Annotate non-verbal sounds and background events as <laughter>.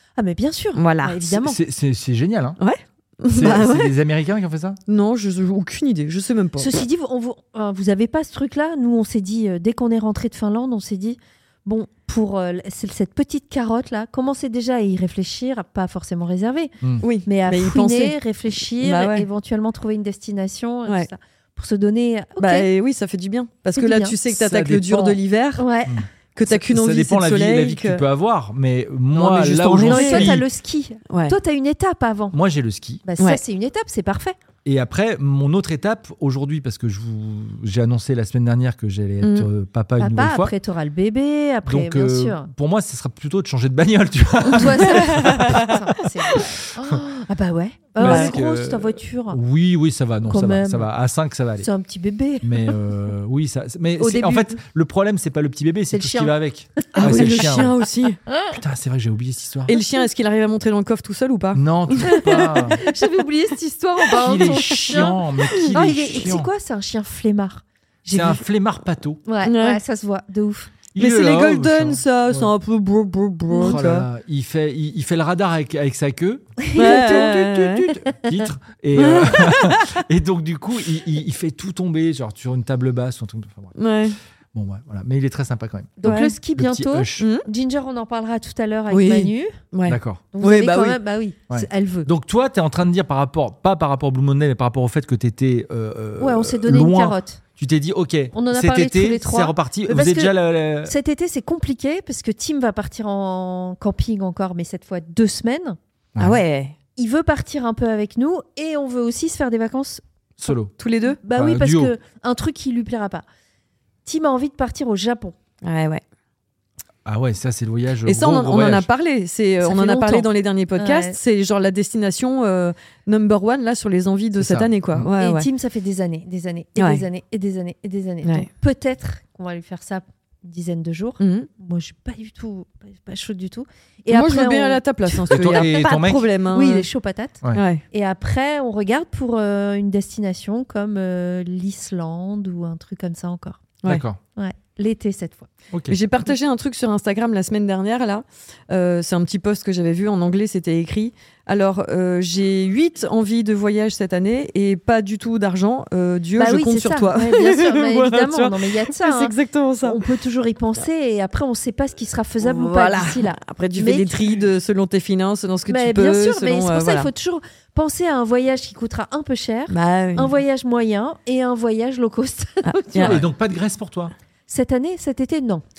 Ah, mais bien sûr. Voilà. Ah, évidemment. C'est- C'est c'est génial. Hein. <laughs> C'est Bah c'est ouais. des Américains qui ont fait ça Non, je j'ai aucune idée. Je sais même pas. Ceci dit, vous, on vous, euh, vous avez pas ce truc-là. Nous, on s'est dit, euh, dès qu'on est rentré de Finlande, on s'est dit, bon, pour euh, c'est- cette petite carotte-là, commencez déjà à y réfléchir, à pas forcément réserver, Oui, mais à Mais y fouiner, penser. réfléchir, Bah ouais. éventuellement trouver une destination, et Ouais. tout ça, pour se donner. Ok. Bah euh, oui, ça fait du bien. Parce C'est que du là, bien. tu sais que Ça t'attaques le dur dépend. de l'hiver, ouais. que t'as qu'une Ça envie, c'est dépend le la vie, la soleil. vie que... que- tu peux avoir. Mais moi, mais juste là en où Mais j'en non, mais toi, suis, t'as le ski. Ouais. Toi, t'as une étape avant. moi j'ai le ski. Bah, Ça, Ouais. c'est une étape, c'est parfait. Et après, mon autre étape aujourd'hui, parce que je vous- j'ai annoncé la semaine dernière que j'allais être Mm. euh, papa, une nouvelle Papa, fois. Ah, après, t'auras le bébé, après, Donc, bien euh, sûr. pour moi, ce sera plutôt de changer de bagnole, tu vois. <laughs> Toi, ça- Putain, c'est- <laughs> Oh, ah bah ouais. Oh, Parce elle est que- grosse ta voiture. Oui, oui, ça va, non, Quand ça va, même. ça va. À 5, ça va aller. C'est un petit bébé. Mais euh, oui, ça. Mais Au c'est- en début. fait, le problème, c'est pas le petit bébé, c'est C'est le tout ce chien. qui va avec. Ah Ouais, oui, c'est le chien, ouais. aussi. Putain, c'est vrai que j'ai oublié cette histoire. <laughs> Et le chien, est-ce qu'il arrive à monter dans le coffre tout seul ou pas Non, toujours pas. <laughs> J'avais oublié cette histoire en parlant il de est son chien. chiant, mais qu'il Ah, est il est- chiant. C'est quoi C'est un chien flemmard. J'ai C'est un vu. flemmard pâteau. Ouais, Ouais. ouais, ça se voit, de ouf. Il Mais est c'est là, les oh, Golden, chien. ça. C'est Ouais. un peu brou, brou, brou. Oh tu vois. là là, il fait, il, il fait le radar avec, avec sa queue. Ouais. Tut, tut, tut, tut, titre. <laughs> Et, euh, <laughs> et donc, du coup, il, il- il fait tout tomber, genre sur une table basse. ou un truc de- enfin, bref. Ouais. Bon, ouais, voilà. Mais il est très sympa quand même. Donc Ouais. le ski Le petit bientôt. Hush. Mm. Ginger, on en parlera tout à l'heure avec Oui. Manu. Ouais. D'accord. Donc vous Oui, avez bah quand oui. même- bah oui, Ouais. c'est- elle veut. Donc, toi, tu es en train de dire par rapport, pas par rapport au Blue Monday, mais par rapport au fait que tu étais. euh, ouais, on s'est donné une loin. carotte. Tu t'es dit, OK, On en a cet parlé tous été, les trois. c'est reparti. Mais Vous parce êtes que déjà. la- la- Cet été, c'est compliqué parce que Tim va partir en camping encore, mais cette fois deux semaines. Ah ouais. Il veut partir un peu avec nous et on veut aussi se faire des vacances Solo. Tous les deux Bah Bah, oui, parce duo. que un truc qui lui plaira pas. Tim a envie de partir au Japon. Ouais, ouais. Ah ouais, ça, c'est le voyage. Et ça, gros, on, en- gros on en a voyage. parlé. C'est, euh, Ça on fait en a parlé longtemps. dans les derniers podcasts. Ouais. C'est genre la destination euh, number one là sur les envies de C'est cette ça. année, quoi. Mm. Ouais, et ouais. Tim, ça fait des années, des années, et Ouais. des années, et des années, et des années. Ouais. Donc, peut-être qu'on va lui faire ça une dizaine de jours. Mhm. Moi, je suis pas du tout, pas, pas chaude du tout. Et Moi, après, je veux bien on- aller à ta place. Hein, Et toi- y a et pas ton de mec problème. hein. Oui, il est chaud patate. Ouais. Ouais. Et après, on regarde pour euh, une destination comme euh, l'Islande ou un truc comme ça encore. Ouais. D'accord. Ouais, l'été cette fois. OK. J'ai partagé un truc sur Instagram la semaine dernière, là. Euh, c'est un petit post que j'avais vu en anglais, c'était écrit. Alors, euh, j'ai 8 envies de voyage cette année et pas du tout d'argent. Euh, Dieu, bah je oui, compte c'est sur ça. toi. Ouais, bien <laughs> sûr, Voilà, tu mais vois. évidemment. Non, mais il y a de ça. Mais <laughs> C'est hein. exactement ça. On peut toujours y penser et après, on ne sait pas ce qui sera faisable ou Voilà. pas d'ici là. Après, tu Mais- fais des tri de- selon tes finances, selon ce que mais tu peux. bien sûr, mais c'est selon, pour euh, ça voilà. qu'il faut toujours penser à un voyage qui coûtera un peu cher, Bah, oui. un voyage moyen et un voyage low cost. <laughs> Ah, Tu vois. Et donc, pas de Grèce pour toi. Cette année, cet été, non.